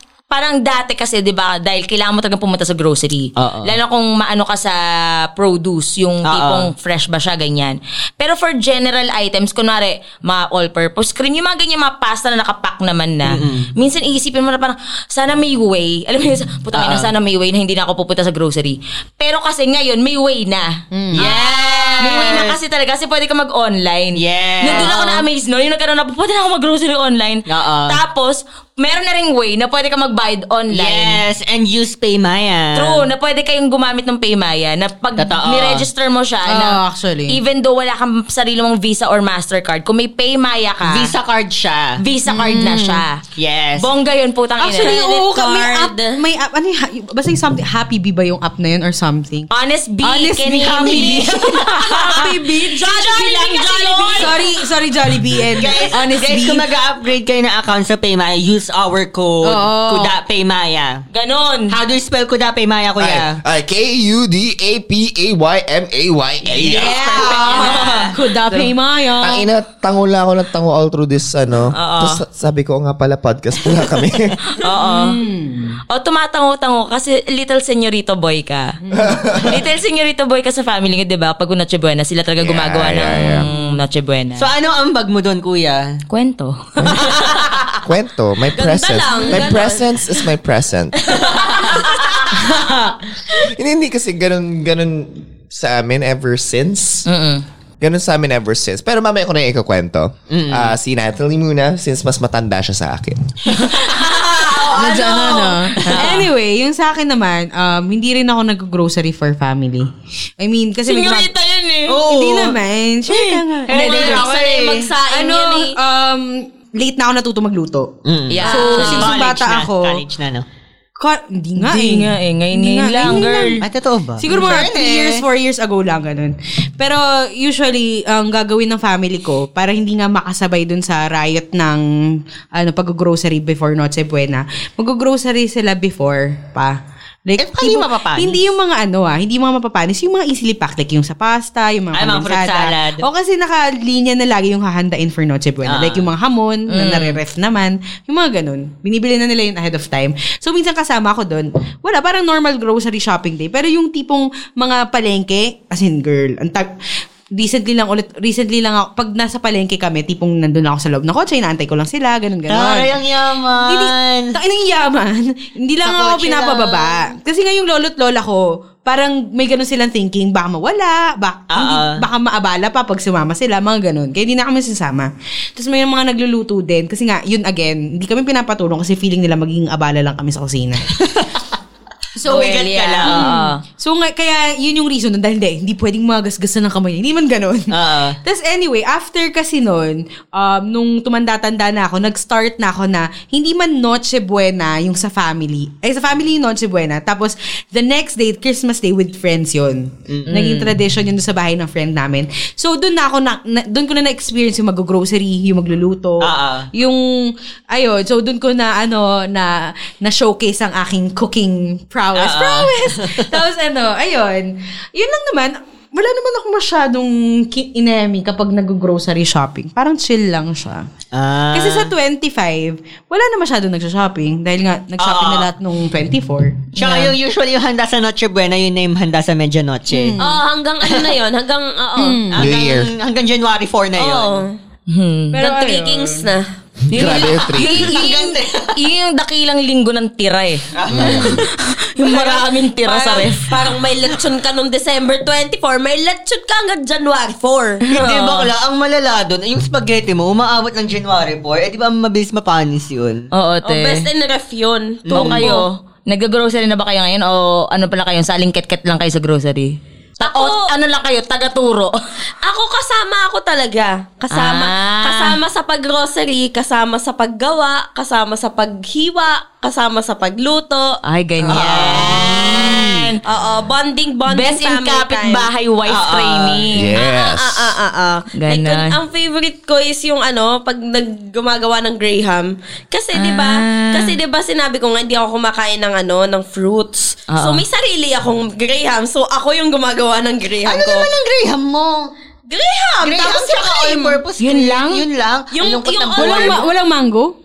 parang dati kasi, di ba, dahil kailangan mo talagang pumunta sa grocery. Oo. Lalo kung maano ka sa produce, yung tipong fresh ba siya, ganyan. Pero for general items, kunwari, mga all-purpose cream, yung mga ganyan, mga pasta na nakapack naman na. Minsan iisipin mo na parang, sana may way. Alam mo yun, puta na, sana may way na hindi na ako pupunta sa grocery. Pero kasi ngayon, may way na. Mm. Ah, Yes! May way na kasi talaga kasi pwede ka mag-online. Yes. Nung doon ako na-amaze no, yung nagkaroon na, pwede na ako mag-grocery online. Oo. Tapos, meron na ring way na pwede ka mag-bayad online. Yes, and use Paymaya. True, na pwede kayong gumamit ng Paymaya na pag Totoo. niregister mo siya, Oo, na, Oh, actually. even though wala kang sarili mong Visa or Mastercard, kung may Paymaya ka, Visa card siya. Visa card na siya. Yes. Bongga yun, putang ina. Mm. Actually, Credit oo, ka- may app, card. may app, ano yung, ha- basta yung something, Happy Bee ba yung app na yun or something? Honest B, Honest Kenny Bee, Happy Lee. Bee. Happy Bee, Jollibee lang, Jollibee kasi Jollibee. yun. Sorry, sorry Jollibee and Guys, Honest guys, Bee. kung mag-upgrade kayo ng account sa Paymaya, use our code, Oo. Kuda Paymaya. Ganon. How do you spell Kuda Paymaya, kuya? Ay, ay, K-U-D-A-P-A-Y-M-A-Y-A. Yeah. Kuda pay Ah. Maya. Tangina, Ah, tango lang ako ng tango all through this, ano. Tapos sabi ko, "O nga pala, podcast pala kami. Oo. Hmm. O tumatango-tango kasi little señorito boy ka. Hmm. little señorito boy ka sa family nga, di ba? Pag Noche Buena, sila talaga gumagawa yeah, ng yeah. Noche Buena. So, ano ang bag mo doon, kuya? Kwento. Ano? Kwento, my presence. lang, my ganun. presence is my present. hindi, hindi kasi ganun, ganun sa amin ever since. Ganun sa amin ever since. Pero mamaya ko na yung ikakwento. Ah, si Natalie muna, since mas matanda siya sa akin. Nandiyan na, no? anyway, yung sa akin naman, um, hindi rin ako nag-grocery for family. I mean, kasi may gumag- Señorita yun eh. Hmm. Oo. Hindi naman. Sure ka nga. Hindi, hindi, Wala magsain ako eh. magsain ano, yun eh. Hmm. um, late na ako natuto magluto. Yeah. So, since nung bata na, ako, College na, no? Ka- hindi nga Hindi eh. nga eh. Ngayon, Hindi ngayon nga. lang, Ngayon girl. Ay, totoo ba? Siguro Sorry, mga 3 eh. years, 4 years ago lang, ganun. Pero usually, ang gagawin ng family ko, para hindi nga makasabay dun sa riot ng ano, pag-grocery before Noche Buena, mag-grocery sila before pa. Like, Eh, paano yung tipo, mapapanis? Hindi yung mga ano ah, hindi yung mga mapapanis, yung mga easily packed, like yung sa pasta, yung mga Ay, mga fruit kondensada. salad. O kasi nakalinya na lagi yung hahandain for Noche Buena. Ah. Like yung mga hamon, na nare-ref naman, yung mga ganun. Binibili na nila yun ahead of time. So minsan kasama ako doon, wala, parang normal grocery shopping day. Pero yung tipong mga palengke, as in girl, ang tag- recently lang ulit, recently lang ako, pag nasa palengke kami, tipong nandun ako sa loob ng kotse, inaantay ko lang sila, ganun, ganun. Ay, ang yaman. Hindi, takin ng yaman. Hindi lang Sa ako kotse pinapababa. Kasi nga yung lolo't lola ko, parang may ganun silang thinking, baka mawala, baka, Ah, hindi, ah. baka maabala pa pag sumama sila, mga ganun. Kaya hindi na kami sasama. Tapos may mga nagluluto din. Kasi nga, yun again, hindi kami pinapatulong kasi feeling nila magiging abala lang kami sa kusina. Mm-hmm. so, well, Mm. ka lang. Oo. So, nga, kaya yun yung reason nun. Dahil hindi, hindi pwedeng magasgasan ng kamay. Hindi man ganun. Oo. Tapos anyway, after kasi nun, um, nung tumanda-tanda na ako, nag-start na ako na hindi man Noche Buena yung sa family. Ay, sa family yung Noche Buena. Tapos, the next day, Christmas Day with friends yun. Naging tradition yun sa bahay ng friend namin. So, doon na ako, na, na, doon ko na na-experience yung mag-grocery, yung magluluto. Ah, ah. Yung, ayun, so doon ko na, ano, na, na-showcase ang aking cooking prowess. Ah. Prowess! Tapos ano, ayun. Yun lang naman, wala naman ako masyadong ki- inemi kapag nag-grocery shopping. Parang chill lang siya. Ah. Kasi sa 25, wala na masyadong nagsha-shopping dahil nga nag-shopping Ah. na lahat nung 24. Tsaka yung usually yung handa sa Noche Buena, yun na yung handa sa Medianoche. Mm. Oo, hanggang ano na yun. Hanggang, oo. New Year. Hanggang, hanggang January 4 na yun. Oo. Pero ano Hanggang three ayun. kings na. Grabe yung trip. Yung, yung, yung, yung dakilang linggo ng tira eh. yung maraming tira sa Parang- ref. Parang may lechon ka nung December 24, may lechon ka hanggang January 4. Hindi ba kala, ang malala doon, yung spaghetti mo, umaabot ng January 4, eh di ba mabilis mapanis yun? Oo, Oh, te. best in ref yun. O kayo, nag-grocery na ba kayo ngayon o ano pala kayo, saling ket-ket lang kayo sa grocery? Ako, ano lang kayo, taga-turo. Ako kasama ako talaga. Kasama. Ah. Kasama sa paggrocery, kasama sa paggawa, kasama sa paghiwa, kasama sa pagluto. Ay, ganyan. Oo, bonding, bonding Best in family kapitbahay time. wife Oo. training. Yes. Ah, ah, ah, ah. Like, Ganon. kun- ang favorite ko is yung ano, pag naggumagawa ng Graham. Kasi, di ba, Ah. kasi di ba sinabi ko nga, hindi ako kumakain ng ano, ng fruits. Oo. So, may sarili akong Graham. So, ako yung gumagawa ng Graham Ano ko. naman ang Graham mo? Graham! Graham tapos tsaka cream. all-purpose Yun cream. lang? Yun lang. Yung- Ang lungkot yung ng all- buhay Walang, mo. ma- walang mango?